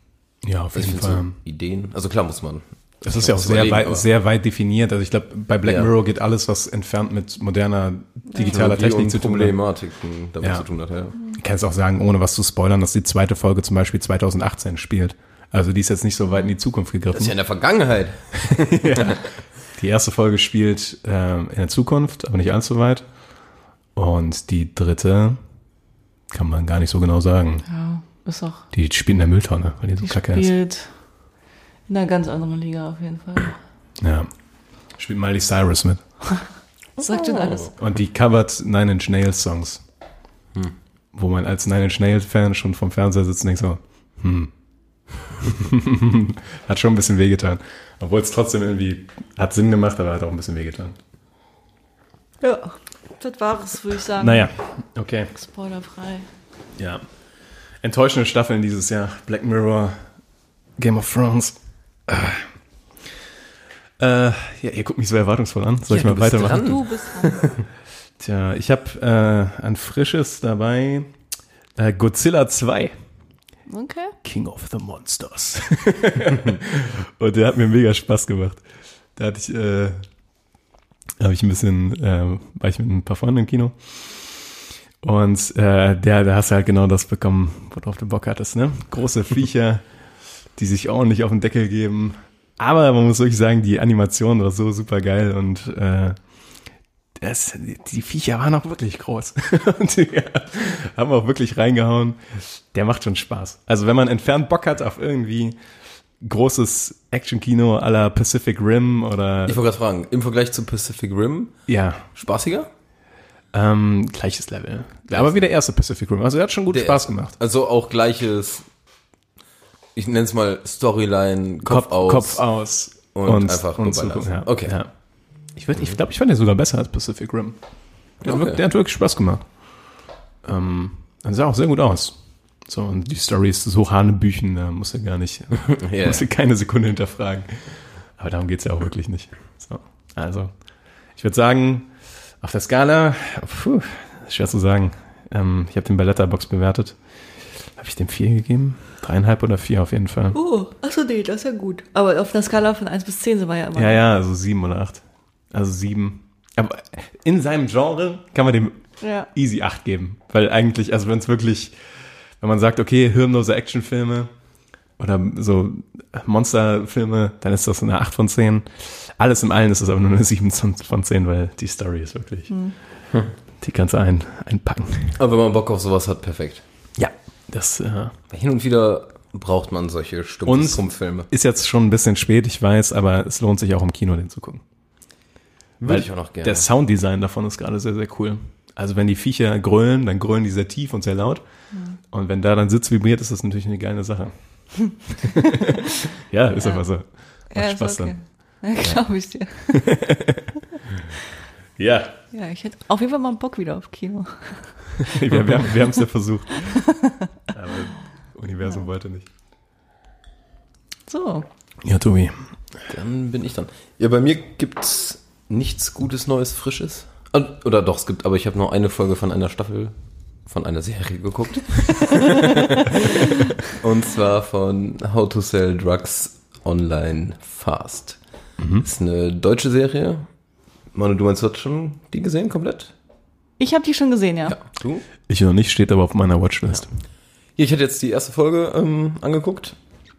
Ja, auf Ich jeden Fall. so Ideen. Also klar muss man. Das ist ja auch sehr weit, sehr weit definiert. Also ich glaube, bei Black Ja. Mirror geht alles, was entfernt mit moderner digitaler Technologie Technik zu tun hat. Problematiken damit Ja. zu tun hat, ja. Ich kann es auch sagen, ohne was zu spoilern, dass die zweite Folge zum Beispiel 2018 spielt. Also die ist jetzt nicht so weit in die Zukunft Das ist gegriffen. ja in der Vergangenheit. Die erste Folge spielt ähm, in der Zukunft, aber nicht allzu weit. Und die dritte kann man gar nicht so genau sagen. Ja, ist auch. Die spielt in der Mülltonne, weil die so Die kacke ist. In einer ganz anderen Liga auf jeden Fall. Ja. Spielt Miley Cyrus mit. Das sagt schon alles. Und die covert Nine Inch Nails Songs. Wo man als Nine Inch Nails Fan schon vom Fernseher sitzt und denkt so, hm. hat schon ein bisschen wehgetan. Obwohl es trotzdem irgendwie hat Sinn gemacht, aber hat auch ein bisschen wehgetan. Ja, das war es, würde ich sagen. Naja, okay. Spoilerfrei. Ja. Enttäuschende Staffeln dieses Jahr. Black Mirror, Game of Thrones. Äh, ja, ihr guckt mich so erwartungsvoll an. Soll ich Ja, mal du bist weitermachen? dran. Du bist dran. Tja, ich habe äh, ein frisches dabei. Äh, Godzilla 2. Okay. King of the Monsters. und der hat mir mega Spaß gemacht. Da hatte ich, äh, habe ich ein bisschen, äh, war ich mit ein paar Freunden im Kino. Und äh, der, da hast du halt genau das bekommen, worauf du Bock hattest, ne? Große Viecher, die sich ordentlich auf den Deckel geben. Aber man muss wirklich sagen, die Animation war so super geil und äh, das, die Viecher waren auch wirklich groß. und die haben auch wirklich reingehauen. Der macht schon Spaß. Also wenn man entfernt Bock hat auf irgendwie großes Action-Kino à la Pacific Rim oder Ich wollte gerade fragen, im Vergleich zu Pacific Rim, ja, spaßiger? ähm, gleiches Level. Aber wie der erste Pacific Rim. Also er hat schon gut Der- Spaß gemacht. Also auch gleiches, ich nenne es mal Storyline, Kopf, aus. Kopf aus und einfach und Zukunft, ja. Okay. Ja. Ich würde, ich glaube, ich fand den sogar besser als Pacific Rim. Der, hat Okay. wirk- der hat wirklich Spaß gemacht. Ähm, dann sah auch sehr gut aus. So, und die Story ist so Hanebüchen, da musst du gar nicht, Ja. musst du keine Sekunde hinterfragen. Aber darum geht's ja auch wirklich nicht. So, also, ich würde sagen, auf der Skala, puh, schwer zu sagen. Ähm, ich habe den bei Letterbox bewertet. Habe ich dem vier gegeben? Dreieinhalb oder vier auf jeden Fall. Oh, achso, nee, das ist ja gut. Aber auf einer Skala von 1 bis 10 sind wir ja immer. Ja, ja, also sieben oder acht. Also sieben. Aber in seinem Genre kann man dem Ja. easy acht geben. Weil eigentlich, also wenn es wirklich, wenn man sagt, okay, hirnlose Actionfilme oder so Monsterfilme, dann ist das eine acht von zehn. Alles im Allen ist es aber nur eine sieben von zehn, weil die Story ist wirklich, die kannst du ein, einpacken. Aber wenn man Bock auf sowas hat, perfekt. Ja. Das äh, Hin und wieder braucht man solche Und- stumpfen Trumpfilme. ist jetzt schon ein bisschen spät, ich weiß, aber es lohnt sich auch im Kino, den zu gucken. Würde ich auch noch gerne. Der Sounddesign davon ist gerade sehr, sehr cool. Also wenn die Viecher grölen, dann grölen die sehr tief und sehr laut. Und wenn da dann Sitz vibriert, ist das natürlich eine geile Sache. ja, ist einfach so. Macht Ja, ist Spaß okay. dann. Ja, glaube ich dir. Ja, Ja, ich hätte auf jeden Fall mal Bock wieder auf Kino. wir, wir, wir haben es ja versucht. Aber Universum wollte nicht. So. Ja, Tobi. Dann bin ich dran. Ja, bei mir gibt's nichts Gutes, Neues, Frisches. Ah, Oder doch, es gibt, aber ich habe nur eine Folge von einer Staffel von einer Serie geguckt. Und zwar von How to Sell Drugs Online Fast. Ist eine deutsche Serie. Manu, du meinst, du hast schon die gesehen komplett? Ich habe die schon gesehen, ja. Ja. Du? Ich noch nicht, steht aber auf meiner Watchlist. Ja, ich hatte jetzt die erste Folge ähm, angeguckt